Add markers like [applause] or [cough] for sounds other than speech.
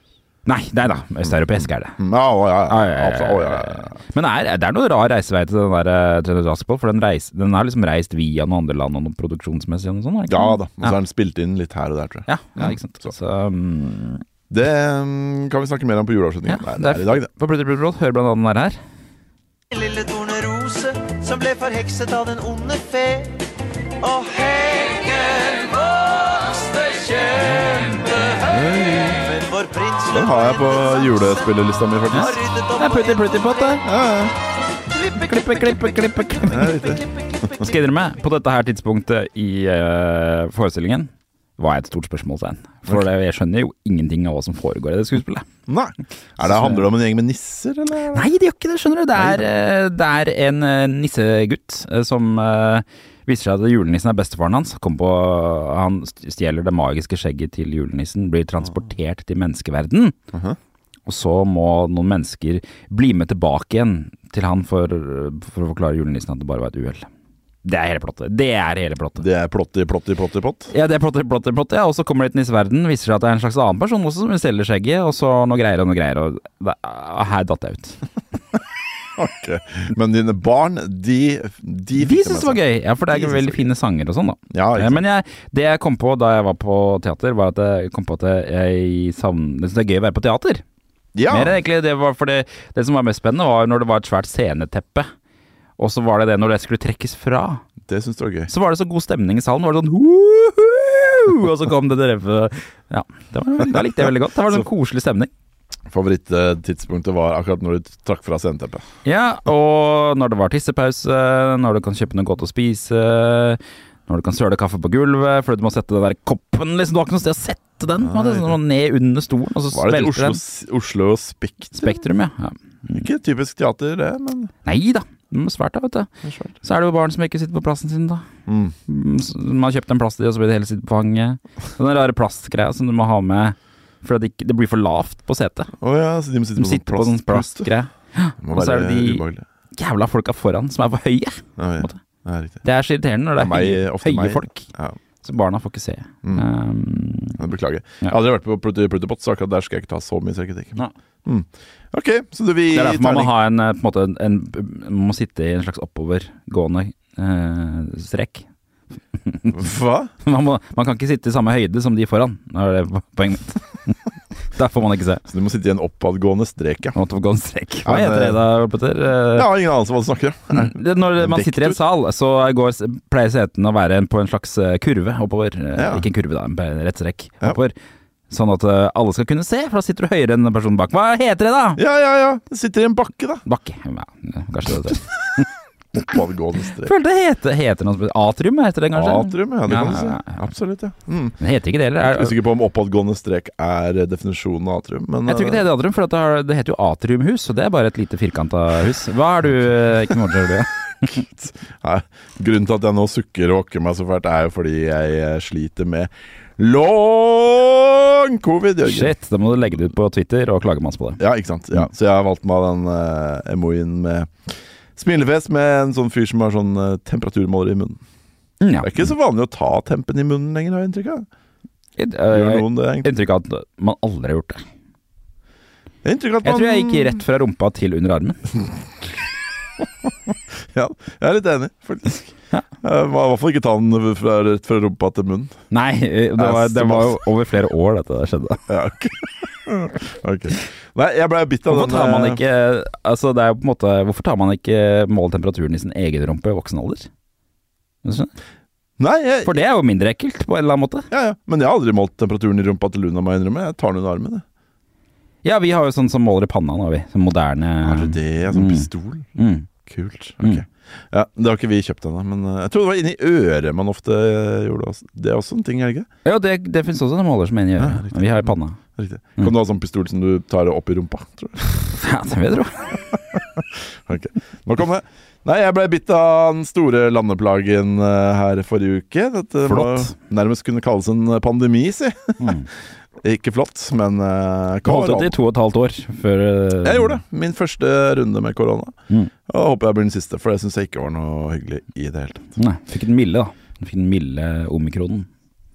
Nei, nei da. Østeuropeisk er det. Mm, Ja, å, ja, Ja, ja. ja, ja, Absolutt. Å, ja, ja, ja. Men det er, det er noe rar reisevei til den der eh, Tre nøtter til Askepott, for den, reis, den er liksom reist via noen andre land og noe produksjonsmessig og noe sånt. er det ikke ja sant? da. Og så har den spilt inn litt her og der, tror jeg. Mm. Ja, ja, ikke sant. Så. Så, mm, Det mm, kan vi snakke mer om på ja, juleavslutningen. Nei, det er i dag, det. På Plutter Plutter Roll, hør blant annet den der her. lille tornerose som ble forhekset av den onde fe. Og hengen vokste kjempehøy. Men vår prins Den har jeg på julespillerlista mi, har faktisk. ryddet opp Det er Plutter Plutter Pott, det. Ja, ja. klippe, Klippe, klippe, klippe, klippe. Det er riktig. Nå Skal jeg innrømme, på dette her tidspunktet i eh, forestillingen var jeg et stort spørsmålstegn. For det, jeg skjønner jo ingenting av hva som foregår i det skuespillet. Nei. Er det, handler det om en gjeng med nisser, eller? Nei, det gjør ikke det, skjønner du. Det er, eh, det er en eh, nissegutt eh, som eh, viser seg at julenissen er bestefaren hans. Kommer på, eh, han st- stjeler det magiske skjegget til julenissen, blir transportert til menneskeverden. Og så må noen mennesker bli med tilbake igjen til han for, for å forklare julenissen at det bare var et uhell. Det er hele plottet. Det er hele plottet. Det er plott i plott i plott i plott. Ja, det er plott, plott, plott, ja. Og så kommer det til nisseverden, viser seg at det er en slags annen person også som selger skjegget, og så noe greier og noe greier, og det, her datt jeg ut. [laughs] Ok. Men dine barn, de De, fikk De med syntes det var seg. gøy, ja, for De det er synes altså. det veldig var fine sanger og sånn, da. Ja, ikke Eh, sant. Men jeg, det jeg kom på da jeg var på teater, var at jeg kom på at jeg savner Jeg syns det er gøy å være på teater. Ja. Mer enn egentlig det var for det, det som var mest spennende, var når det var et svært sceneteppe. Og så var det det når det skulle trekkes fra. Det syns du var gøy. Så var det så god stemning i salen. Var det sånn «Woohoo!» Og så kom det treffet. Ja, det var, da likte jeg veldig godt. Det var sånn koselig stemning. Favorittidspunktet var akkurat når du trakk fra sceneteppet. Ja, og når det var tissepause, når du kan kjøpe noe godt å spise, når du kan søle kaffe på gulvet fordi du må sette den der koppen liksom, Du har ikke noe sted å sette den. Man hadde sånn ned under stolen, og så Var det et svelter Oslo, den. Oslo Spektrum? Spektrum, ja. ja. Ikke typisk teater, det, men Nei da. det er Svært, da, vet du. det er svært. Så er det jo barn som ikke sitter på plassen sin, da. Mm. Mm, s- Man har kjøpt en plass til, og så blir det hele sitt på fanget. Så Den rare plastgreia som du må ha med fordi det, ikke, det blir for lavt på setet. Å ja, så de må sitte De på sånn sitter på sånn plast. plastgreie. Det må og så er være det de- ubehagelig. Jævla folka foran som er for høye. Ja, ja. måte. Det er riktig. Det er så irriterende når det er Meg- høye, ofte meg. høye folk. Ja. Så barna får ikke se. Mm. Um, Jeg Beklager. Ja. Jeg har aldri vært på Plutti Pluttipott, så akkurat der skal jeg ikke ta så mye selvkritikk. Nei. Mm. Ok, så du vil det er derfor man må terning. ha en, eh, på en måte, en, en, man må sitte i en slags oppovergående eh, strekk. [laughs] Hva? Man, må, man kan ikke sitte i samme høyde som de foran. Det er det poenget mitt. [laughs] Der får man ikke se. Så du må sitte i en oppadgående strek, ja. Oppovergående strekk. Hva Ja, heter det det- da, Petter? Jeg Eh, har ingen anelse om hva du snakker om. det- Når man sitter i en sal, så går, pleier setene å være på en slags eh, kurve oppover. Eh, Ja. Ikke en kurve, da, en rett strekk Ja. oppover. Sånn at eh, alle skal kunne se, for da sitter du høyere enn personen bak. Hva heter det, da? Ja, ja, ja. Du sitter i en bakke, da. Bakke. Ja, kanskje det. er det. Oppadgående strek. Følte det heter, heter noe spesielt. Atrium heter det kanskje? Atrium, ja. Det kan du Ja, ja, si. ja. Absolutt, ja. Mm. Det heter ikke det Jeg er heller. Er- usikker på om oppadgående strek er eh, definisjonen av atrium, men Jeg tror ikke det heter atrium, for at det har- det heter jo atriumhus, og det er bare et lite firkanta hus. Hva er du eh, ikke noe [laughs] ordentlig over det? eh, Nei, grunnen til at jeg nå sukker og åkker meg så fælt, er jo fordi jeg eh, sliter med long covid, Jørgen. Shit, da må du legge det ut på Twitter og klage masse på det. Ja, ikke sant. Ja. Så jeg har valgt meg den eh, emoien med smilefjes med en sånn fyr som har sånn eh, temperaturmåler i munnen. Mm, Ja. Det er ikke så vanlig å ta tempen i munnen lenger, har jeg inntrykk av. Jeg- Gjør eh, noen det, jeg har egentlig? Inntrykk av at man aldri har gjort det. Jeg har inntrykk av at Jeg tror jeg man- gikk rett fra rumpa til under armen. Ja, jeg er litt enig, faktisk. Jeg må I hvert fall ikke ta den fra, rett fra rumpa til munnen. Nei, eh, det var, det var jo over flere år dette der skjedde. Ja, ok. [laughs] ok. Nei, jeg ble bitt av Hvorfor den tar man eh, ikke Altså, det er jo på en måte Hvorfor tar man ikke mål temperaturen i sin egen rumpe i voksen alder? Du skjønner? Nei, jeg, For det er jo mindre ekkelt, på en eller annen måte. Ja, ja. Men jeg har aldri målt temperaturen i rumpa til Luna, må jeg innrømme. Jeg tar den under armen. jeg. Ja, vi har jo sånn som måler i panna nå, vi. Sånn moderne Har du det? Sånn Mm. pistol? Mm. Kult. Ok. Ja, Det har ikke vi kjøpt ennå, men eh, jeg tror det var inni øret man ofte eh, gjorde det. også. Det er også en ting, er det ikke? Ja, det, det finnes også en måler som en gjør. Ja, riktig. vi har i panna. [laughs] Riktig. Mm. Kan du ha sånn pistol som du tar opp i rumpa? Tror jeg. [laughs] Ja, det vil jeg tro. Ok. Nå kom det. Nei, jeg ble bitt av den store landeplagen eh, her forrige uke. Dette må Flott. Mm. nærmest kunne kalles en pandemi, si. eh, Ikke flott, men eh, Du [laughs] holdt ut i korona. to og et halvt år før eh, Jeg gjorde det. Min første runde med korona. Mm. Og jeg håper jeg blir den siste, for det syns jeg ikke var noe hyggelig i det hele tatt. Nei, fikk den milde, da. Du fikk den milde omikronen.